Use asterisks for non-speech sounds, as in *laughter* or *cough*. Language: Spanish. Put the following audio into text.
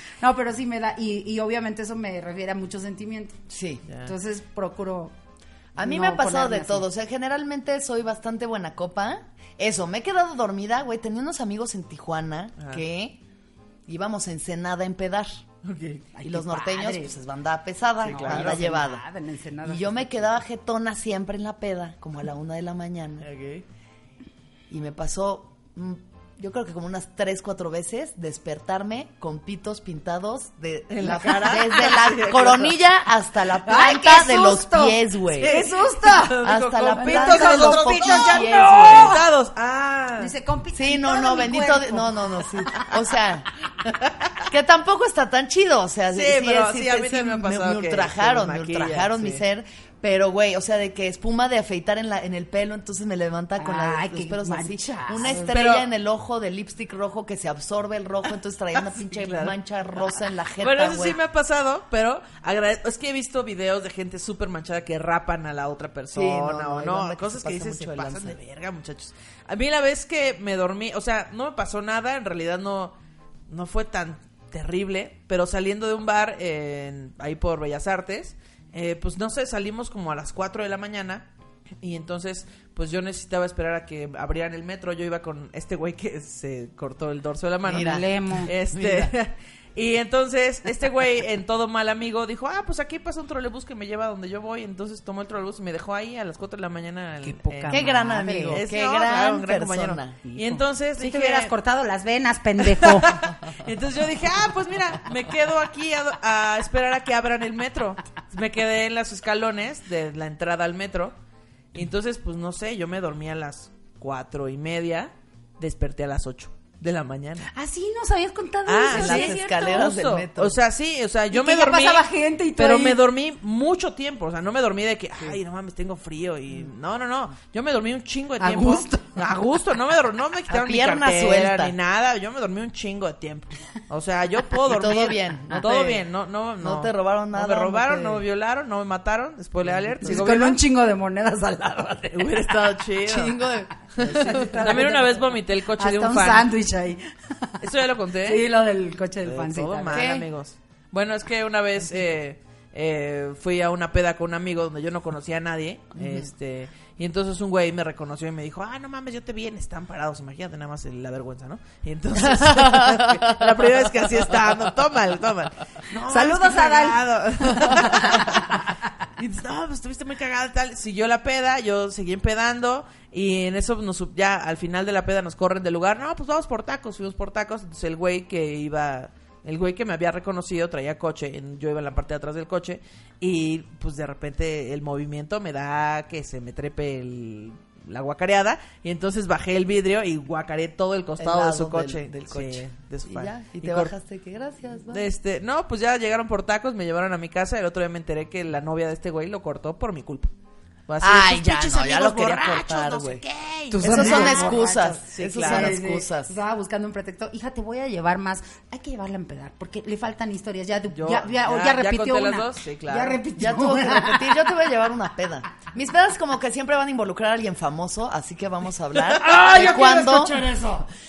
No, pero sí me da, y, y obviamente eso me refiere a mucho sentimiento. Sí. Entonces procuro. A mí no me ha pasado de así. todo. O sea, generalmente soy bastante buena copa. Eso, me he quedado dormida, güey. Tenía unos amigos en Tijuana Ajá. que íbamos a Ensenada a empedar. Ay, y los norteños, padre. pues es banda pesada, Sí, claro. banda En llevada. En Y yo me quedaba jetona siempre en la peda, como a la una de la mañana. Y me pasó, yo creo que como unas tres, cuatro veces, despertarme con pitos pintados de ¿En la cara? *laughs* Desde *laughs* la coronilla hasta la ¡Ay, planta de los pies, güey. ¡Qué susto! Hasta la con planta pitos de los pies, pitos ya güey. no. Pintados. Ah. Dice, con Sí, no, no, bendito. de- no, no, no, sí. O sea, *laughs* que tampoco está tan chido. O sea, Sí, sí, pero sí, sí, sí, a mí sí, también me ha pasado me ultrajaron, me maquilla, ultrajaron mi ser. Pero, güey, o sea, de que espuma de afeitar en, la, en el pelo, entonces me levanta con la- Ay, los qué pelos así. manchado. Una estrella Pero- en el ojo de lipstick rojo que se absorbe el rojo, entonces traía una *laughs* pinche claro. mancha rosa en la jeta, Bueno, eso sí me ha pasado, pero agrade- es que he visto videos de gente súper manchada que rapan a la otra persona no, no, o no, que cosas se que dices se pasan lanza. de verga, muchachos. A mí la vez que me dormí, o sea, no me pasó nada, en realidad no, no fue tan terrible, pero saliendo de un bar en- ahí por Bellas Artes, eh, pues no sé, salimos como a las 4 de la mañana y entonces pues yo necesitaba esperar a que abrieran el metro, yo iba con este güey que se cortó el dorso de la mano. Mira. Lemo. Este, *laughs* y entonces este güey, en todo mal amigo, dijo, ah, pues aquí pasa un trolebús que me lleva a donde yo voy. Entonces tomó el trolebús y me dejó ahí a las 4 de la mañana. en- Qué poca en- Qué gran amigo, Es- qué no, gran, claro, un gran persona. Y entonces Si dije, te hubieras cortado las venas, pendejo. *laughs* entonces yo dije, ah, pues mira, me quedo aquí a, a esperar a que abran el metro. Me quedé en los escalones de la entrada al metro. Y entonces, pues no sé, yo me dormí a las cuatro y media, desperté a las ocho de la mañana. Ah, sí, nos habías contado Ah, eso. en sí, las escaleras del metro. O sea, sí, o sea, yo Y me dormí. pasaba gente y pero ahí. me dormí mucho tiempo. O sea, no me dormí de que, ay, no mames, tengo frío. Y no, no, no. Yo me dormí un chingo de A tiempo. gusto. *laughs* A gusto. No me, no me quitaron mi pierna cartera suelta. ni nada. Yo me dormí un chingo de tiempo. O sea, yo *laughs* puedo Y todo dormir. bien, no todo te- bien. No, no, no. no te robaron nada, No me no robaron, te- no me violaron, no me mataron. Spoiler alert. Sigo Con viva. un chingo de monedas al lado. Hubiera estado chido. *laughs* Chingo de... También una vez vomité el coche de un un fan. sándwich ahí. *laughs* ¿Eso ya lo conté? Sí, lo del coche del Eh, fan. todo mal, ¿Qué? amigos. Bueno, es que una vez eh, eh, fui a una peda con un amigo donde yo no conocía a nadie, este, y entonces un güey me reconoció y me dijo, ah, no mames, yo te vi en Están Parados, imagínate nada más la vergüenza, ¿no? Y entonces, *laughs* la primera vez que así estando, tómalo, tómalo. No, Saludos a Dal. *laughs* Y no, pues estuviste muy cagada y tal. Siguió la peda, yo seguí empedando y en eso nos, ya al final de la peda nos corren del lugar. No, pues vamos por tacos, fuimos por tacos. Entonces el güey que iba, el güey que me había reconocido traía coche, yo iba en la parte de atrás del coche y pues de repente el movimiento me da que se me trepe el, la guacareada y entonces bajé el vidrio y guacareé todo el costado El de su coche. del coche. de su Y ya, y Y te bajaste, que gracias. bye. este, no, pues ya llegaron por tacos, me llevaron a mi casa. El otro día me enteré que la novia de este güey lo cortó por mi culpa. Así, Ay, "Tus ya no, ya lo quería borrachos, cortar, no sé güey. Esos son excusas. Sí, Esos claro. son excusas. Estaba buscando un pretexto. Hija, te voy a llevar más. Hay que llevarla a empedar porque le faltan historias. Ya, Yo- ya, ya, ya- ya ya repitió conté las una. dos, sí, claro. Ya repitió Ya tuvo que una. repetir, yo te voy a llevar una peda. Mis pedas como que siempre van a involucrar a alguien famoso, así que vamos a hablar *laughs* ¡Ah, de yo cuando escuchar eso!